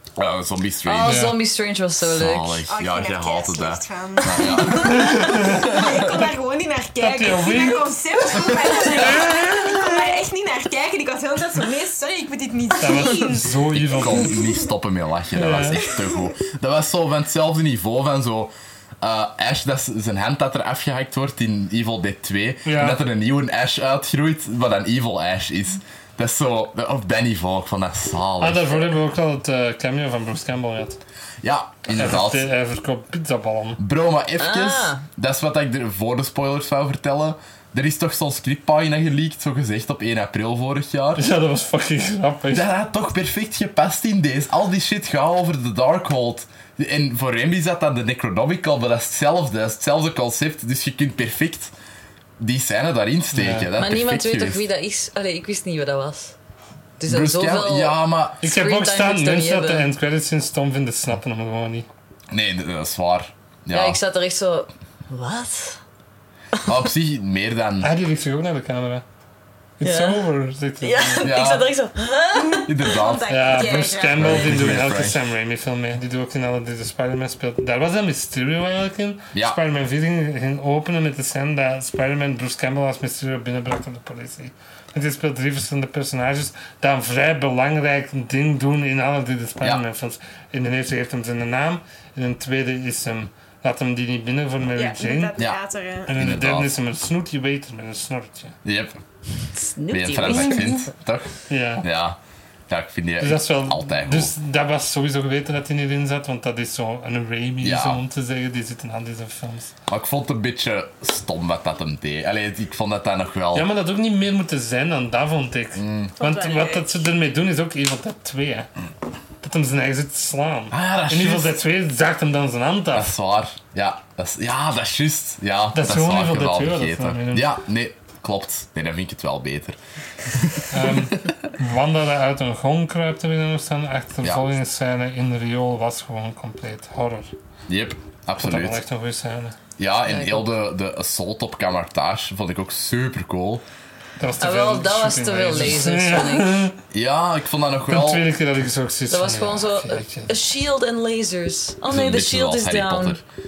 Oh, zombie strange. Oh, Ja. Zombie Strange was zo leuk. Oh, Zalig. Ja, jij haat het, hè. Van. Ja, ja. Ik kon daar gewoon niet naar kijken. Dat Ik je vind wint. dat concept goed, maar dat- Ik kon daar echt niet naar kijken. Ik was heel tijd zo, nee, sorry, ik moet dit niet Dat zien. was zo Evil Ik kon Dead. niet stoppen met lachen, dat Ja. was echt te goed. Dat was zo van hetzelfde niveau van zo... eh, Ash, dat is zijn hand dat er afgehakt wordt in Evil Dead 2. Ja. En dat er een nieuwe Ash uitgroeit, wat een Evil Ash is. Dat is zo... Op dat niveau, ik vond dat zalig. Ah, daarvoor hebben we ook al het eh, cameo van Bruce Campbell gehad. Ja, Hij, inderdaad. verkoopt- hij verkoopt pizzaballen. Bro, maar even, Ah. dat is wat ik er voor de spoilers zou vertellen. Er is toch zo'n scriptpagina geleakt, zo gezegd, op 1 april vorig jaar. Ja, dat was fucking grappig. Dat had toch perfect gepast in deze. Al die shit gaat over de Darkhold. En voor hem is dat dan de Necronomicon, maar dat is hetzelfde. Dat is hetzelfde concept, dus je kunt perfect die scène daarin steken. Ja. Dat is Maar niemand weet perfect toch wie geweest. dat is? Allee, ik wist niet wie dat was. Dus dat Bruce zoveel... Campbell- Ja, maar... Ik heb ook Screentime moet staan je toch mensen niet dat de hebben? end credits in stom vinden, snappen hem gewoon niet. Nee, dat is waar. Ja, Ja, ik zat er echt zo... Wat? maar op zich meer dan... Ah, die richt zich ook naar de camera. It's Ja. over, zegt hij. Ja, Ja. ik zat er echt zo... Inderdaad. Ja, Ja, Bruce ja. Campbell, die Ja, doet ja, elke Frank. Sam Raimi film mee. Die doet ook in alle deze Spider-Man speelt. Daar was dat Mysterio eigenlijk in. Ja. Spider-Man 4 ging, ging openen met de scène dat Spider-Man Bruce Campbell als Mysterio binnenbracht aan de politie. Want hij speelt drie verschillende personages die een vrij belangrijk ding doen in alle deze Spider-Man films. In de eerste geeft hem zijn naam. In de tweede is hem, laat hem die niet binnen voor Mary Ja, Jane. dat Ja. later. hè. En in de Inderdaad. derde is hem een snoetje waiter met een snorretje. Yep. Weer een Snoepty Frans wee. accent, toch? Ja. Ja. Ja, ik vind die Dus dat is wel, altijd goed. Dus dat was sowieso geweten dat hij hierin zat, want dat is zo een Raimi, Ja. zo om te zeggen. Die zit in al deze films. Maar ik vond het een beetje stom wat dat hem deed. Allee, ik vond dat dat nog wel... Ja, maar dat had ook niet meer moeten zijn dan dat, vond ik. Mm. Want wel wat leuk. dat ze ermee doen is ook Evil Dead 2, hè. Dat hem zijn eigen zit te slaan. Mm. Ah, ja, dat is in Evil juist. Dead 2 zaakt hem dan zijn hand Dat af. is waar. Ja, dat is, ja, dat is juist. Ja, dat, is gewoon waar, Evil ik had Dead het al twee dat ze daarmee doen. Ja, nee, klopt. Nee, dan vind ik het wel beter. Ehm, Wanda die uit een gong kruipt erin nog staan. Achtervolgingsscène in de riool was gewoon compleet horror. Yep, Dat was absoluut. echt een goede scène. Ja, en Ja, ik heel de, de assault op Camartage vond ik ook super cool. Dat was te Ah, veel wel, dat was te shooting veel lasers, lasers. Ja. vond ik. Ja, ik vond dat nog De wel... tweede keer dat ik zo zoiets Dat was van, gewoon ja, zo... fuck, eh, ja. A shield en lasers. Oh een nee, the beetje shield zoals is Harry down. Potter.